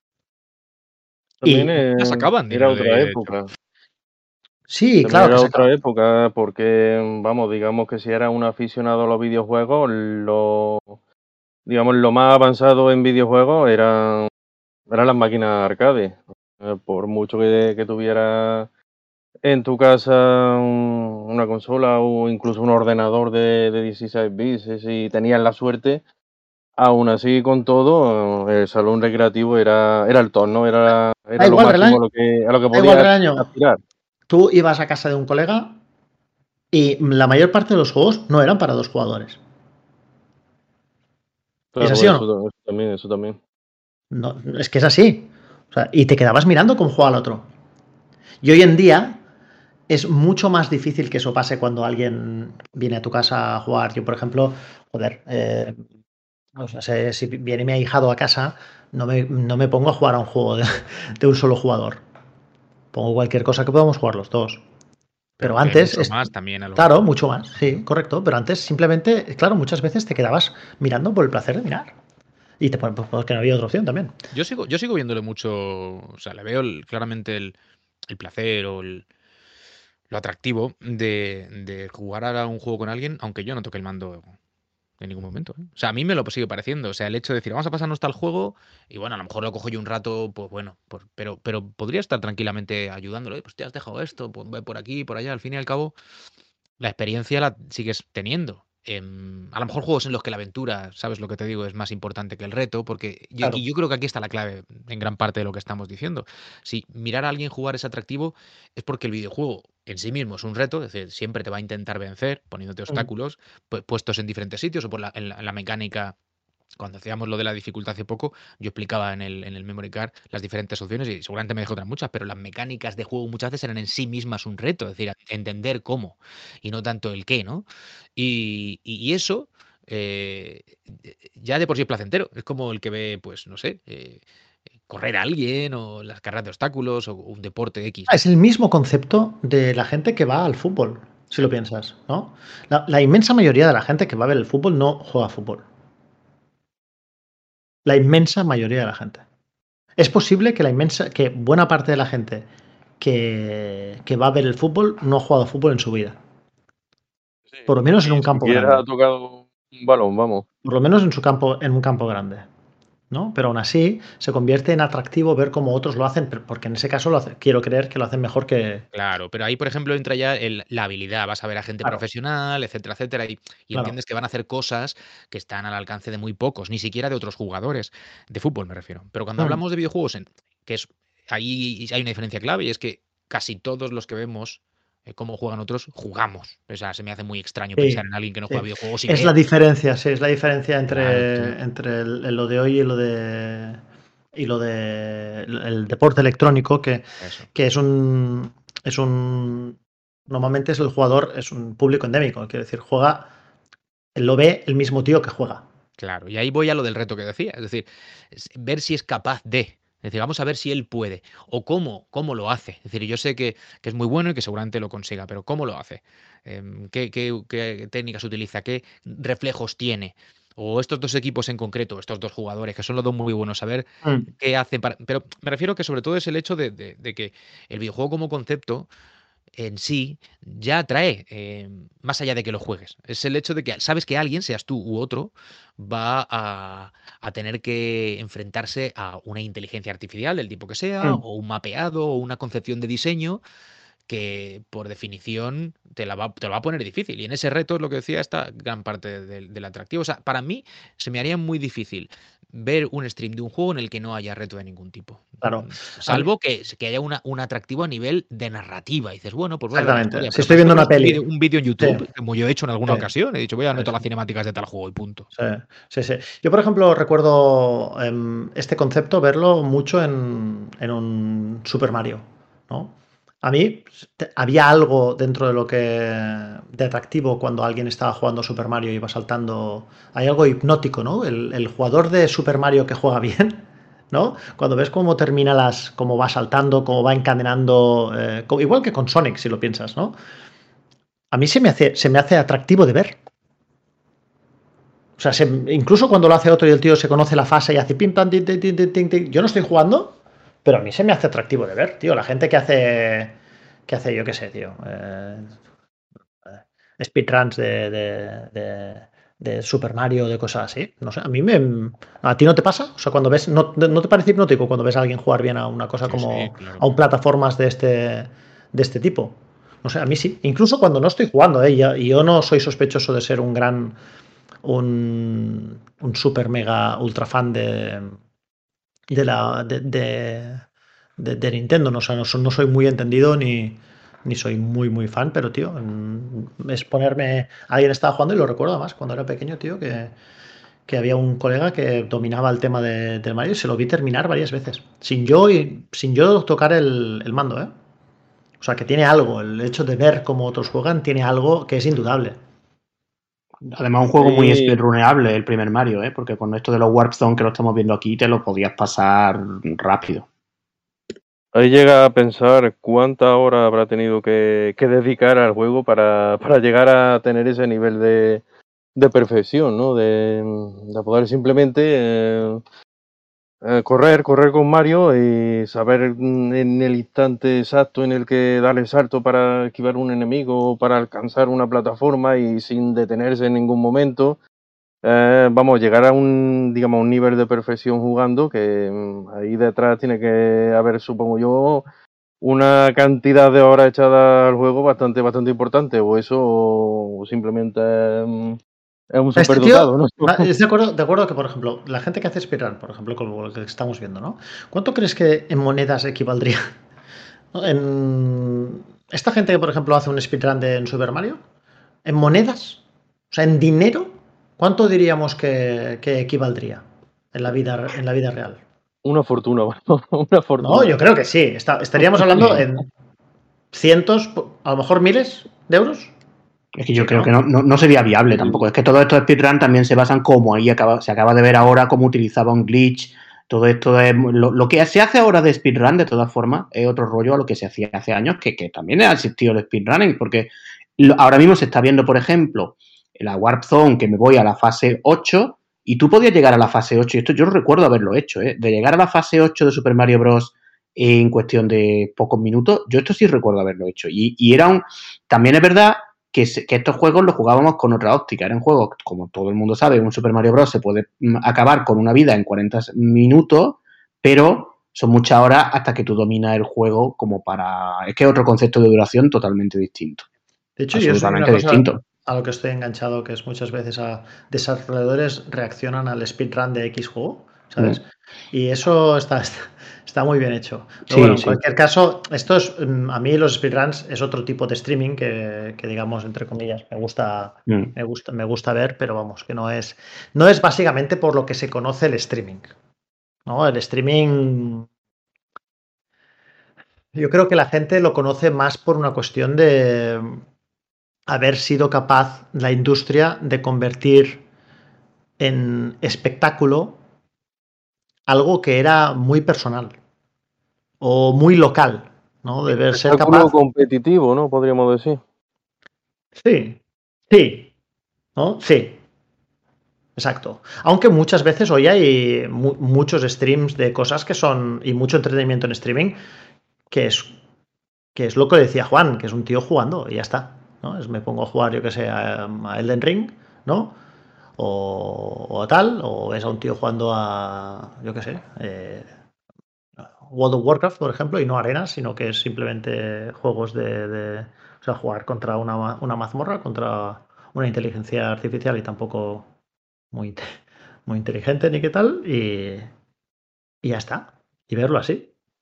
También Y eh, ya sacaban era dinero otra de- época. Sí, También claro. era otra época porque, vamos, digamos que si era un aficionado a los videojuegos, lo, digamos, lo más avanzado en videojuegos eran, eran las máquinas arcade. Eh, Por mucho que, que tuviera en tu casa un- una consola o incluso un ordenador de, de 16 bits, si tenías la suerte, aún así con todo, el salón recreativo era, era el top, ¿no? Era, era lo igual, máximo lo que, a lo que podías aspirar. Tú ibas a casa de un colega y la mayor parte de los juegos no eran para dos jugadores. Claro, así o no? eso, eso también, eso también. No, es que es así. O sea, y te quedabas mirando cómo juega el otro. Y hoy en día es mucho más difícil que eso pase cuando alguien viene a tu casa a jugar. Yo, por ejemplo, joder, eh, o sea, si viene mi ahijado a casa, no me, no me pongo a jugar a un juego de, de un solo jugador. Pongo cualquier cosa que podamos jugar los dos. Pero antes, mucho es- más también a lo claro, mucho más, sí, correcto. Pero antes simplemente, claro, muchas veces te quedabas mirando por el placer de mirar. Y te ponen, pues, porque no había otra opción también. Yo sigo, yo sigo viéndole mucho, o sea, le veo el- claramente el, el placer o el- lo atractivo de, de jugar a un juego con alguien, aunque yo no toque el mando en ningún momento. ¿eh? O sea, a mí me lo sigue pareciendo. O sea, el hecho de decir, vamos a pasarnos tal juego y bueno, a lo mejor lo cojo yo un rato, pues bueno, pero, pero podría estar tranquilamente ayudándolo. "Eh, Pues te has dejado esto, pues ve por aquí, por allá. Al fin y al cabo, la experiencia la sigues teniendo. Em, a lo mejor juegos en los que la aventura, sabes lo que te digo, es más importante que el reto, porque yo, Claro. y yo creo que aquí está la clave en gran parte de lo que estamos diciendo. Si mirar a alguien jugar es atractivo, es porque el videojuego en sí mismo es un reto, es decir, siempre te va a intentar vencer poniéndote obstáculos pu- puestos en diferentes sitios o por la, en la, en la mecánica. Cuando hacíamos lo de la dificultad hace poco, yo explicaba en el, en el memory card las diferentes opciones y seguramente me dejó otras muchas, pero las mecánicas de juego muchas veces eran en sí mismas un reto, es decir, entender cómo y no tanto el qué, ¿no? Y, y- eso eh, ya de por sí es placentero. Es como el que ve, pues, no sé, eh, correr a alguien o las carreras de obstáculos o un deporte X. Es el mismo concepto de la gente que va al fútbol, si lo piensas, ¿no? La, la inmensa mayoría de la gente que va a ver el fútbol no juega a fútbol. La inmensa mayoría de la gente. Es posible que la inmensa, que buena parte de la gente que, que va a ver el fútbol no ha jugado fútbol en su vida. Por lo menos en un campo grande. ha tocado un balón, vamos. Por lo menos en su campo, en un campo grande. ¿No? Pero aún así se convierte en atractivo ver cómo otros lo hacen, porque en ese caso lo hace- quiero creer que lo hacen mejor que. Claro, pero ahí, por ejemplo, entra ya el- la habilidad. Vas a ver a gente Claro. profesional, etcétera, etcétera, y, y Claro. entiendes que van a hacer cosas que están al alcance de muy pocos, ni siquiera de otros jugadores, de fútbol me refiero. Pero cuando hablamos de videojuegos, en- que es ahí hay una diferencia clave y es que casi todos los que vemos cómo juegan otros, jugamos. O sea, se me hace muy extraño Sí, pensar en alguien que no sí. juega videojuegos y Es que- la diferencia, sí, es la diferencia entre, Claro, entre el- el- lo de hoy y lo de. y lo de. el deporte electrónico, que, que es un. es un. Normalmente es el jugador, es un público endémico, quiero decir, juega. Lo ve el mismo tío que juega. Claro, y ahí voy a lo del reto que decía, es decir, ver si es capaz de, es decir, vamos a ver si él puede o cómo, cómo lo hace. Es decir, yo sé que, que es muy bueno y que seguramente lo consiga, pero ¿cómo lo hace? Em, ¿qué, qué- qué técnicas utiliza? ¿Qué reflejos tiene? o estos dos equipos en concreto, estos dos jugadores, que son los dos muy buenos, saber Mm. qué hacen para... Pero me refiero que sobre todo es el hecho de, de- de que el videojuego como concepto en sí ya atrae, eh, más allá de que lo juegues. Es el hecho de que sabes que alguien, seas tú u otro, va a, a tener que enfrentarse a una inteligencia artificial del tipo que sea, Mm. o un mapeado, o una concepción de diseño que por definición te, la va, te lo va a poner difícil. Y en ese reto es lo que decía esta gran parte del, del atractivo. O sea, para mí se me haría muy difícil ver un stream de un juego en el que no haya reto de ningún tipo. Claro. Mm, Salvo que, que haya una, un atractivo a nivel de narrativa. Y dices, bueno, pues la Exactamente. Si estoy viendo una peli. Un vídeo, un vídeo en YouTube, Sí. como yo he hecho en alguna Sí. ocasión. He dicho, voy a meter Sí, las cinemáticas de tal juego y punto. Sí, sí, sí. Yo, por ejemplo, recuerdo em, este concepto verlo mucho en, en un Super Mario, ¿no? A mí había algo dentro de lo que de atractivo cuando alguien estaba jugando Super Mario y iba saltando. Hay algo hipnótico, ¿no? El, jugador de Super Mario que juega bien, ¿no? Cuando ves cómo termina las, cómo va saltando, cómo va encadenando, eh, igual que con Sonic, si lo piensas, ¿no? A mí se me hace, se me hace atractivo de ver. O sea, se- incluso cuando lo hace otro y el tío se conoce la fase y hace pim pam, tin, yo no estoy jugando, pero a mí se me hace atractivo de ver, tío. La gente que hace, que hace, yo qué sé, tío, eh, speedruns de, de, de- de Super Mario, de cosas así. No sé, a mí me. ¿A ti no te pasa? O sea, cuando ves. ¿No, no te parece hipnótico cuando ves a alguien jugar bien a una cosa Sí, como. sí, claro. a un plataformas de este, de este tipo? No sé, a mí sí. Incluso cuando no estoy jugando, ¿eh? Yo- y yo no soy sospechoso de ser un gran un, un super mega ultra fan de, de la de, de, Nintendo. No, no, so- no soy muy entendido ni, ni soy muy muy fan, pero tío, es ponerme. Alguien estaba jugando y lo recuerdo más cuando era pequeño, tío, que, que había un colega que dominaba el tema de, del Mario y se lo vi terminar varias veces. Sin yo, y- sin yo tocar el, el mando, ¿eh? O sea, que tiene algo. El hecho de ver cómo otros juegan tiene algo que es indudable. Además, un juego muy speedruneable el primer Mario, ¿eh? porque con esto de los Warp Zone que lo estamos viendo aquí, te lo podías pasar rápido. Ahí llega a pensar cuánta hora habrá tenido que, que dedicar al juego para, para llegar a tener ese nivel de, de perfección, ¿no? De, de poder simplemente eh, correr, correr con Mario y saber en el instante exacto en el que dar el salto para esquivar un enemigo o para alcanzar una plataforma y sin detenerse en ningún momento. Eh, vamos, llegar a un, digamos, un nivel de perfección jugando que mm, ahí detrás tiene que haber, supongo yo, una cantidad de horas echadas al juego bastante, bastante importante, o eso, o simplemente mm, es un Este es de acuerdo, de acuerdo que, por ejemplo, la gente que hace speedrun, por ejemplo, con lo que estamos viendo, ¿no? ¿Cuánto crees que en monedas equivaldría? ¿No? En esta gente que, por ejemplo, hace un speedrun de en Super Mario, en monedas, o sea, en dinero, ¿cuánto diríamos que, que equivaldría en la vida, en la vida real? Una fortuna, una fortuna. No, yo creo que sí. Está- estaríamos hablando en cientos, a lo mejor miles de euros. Es que yo creo que no, no, no sería viable tampoco. Es que todos estos speedrun también se basan como ahí acaba, se acaba de ver ahora cómo utilizaba un glitch. Todo esto de lo, lo que se hace ahora de speedrun, de todas formas, es otro rollo a lo que se hacía hace años, que, que también ha existido el speedrunning, porque lo- ahora mismo se está viendo, por ejemplo, la Warp Zone, que me voy a la fase 8, y tú podías llegar a la fase 8, y esto yo recuerdo haberlo hecho, ¿eh? de llegar a la fase 8 de Super Mario Bros. en cuestión de pocos minutos, yo esto sí recuerdo haberlo hecho. Y, y era un. También es verdad que, se- que estos juegos los jugábamos con otra óptica. Eran juegos, como todo el mundo sabe, un Super Mario Bros. se puede mm, acabar con una vida en 40 minutos, pero son muchas horas hasta que tú dominas el juego como para... Es que es otro concepto de duración totalmente distinto. De hecho, yo Absolutamente cosa distinto. a lo que estoy enganchado, que es muchas veces a desarrolladores reaccionan al speedrun de X juego, ¿sabes? Y eso está, está, está muy bien hecho. Pero Sí, bueno, en sí. cualquier caso, esto es, mm, a mí los speedruns es otro tipo de streaming que, que, digamos, entre comillas, me gusta, Mm. me gusta, me gusta ver, pero vamos, que no es, no es básicamente por lo que se conoce el streaming. ¿no? El streaming. Yo creo que la gente lo conoce más por una cuestión de haber sido capaz la industria de convertir en espectáculo algo que era muy personal o muy local, ¿no? De ver ser Espectáculo capaz. competitivo, ¿no? Podríamos decir. Sí, sí, ¿no? Sí. Exacto. Aunque muchas veces hoy hay mu- muchos streams de cosas que son. y mucho entretenimiento en streaming, que es. que es lo que decía Juan, que es un tío jugando y ya está. ¿no? Es, me pongo a jugar, yo que sé, a, a Elden Ring, ¿no? O, a tal, o es a un tío jugando a. yo que sé. eh, World of Warcraft, por ejemplo, y no arenas, sino que es simplemente juegos de. de- o sea, jugar contra una, una mazmorra, contra una inteligencia artificial y tampoco muy, muy inteligente ni qué tal, y, y ya está. Y verlo así.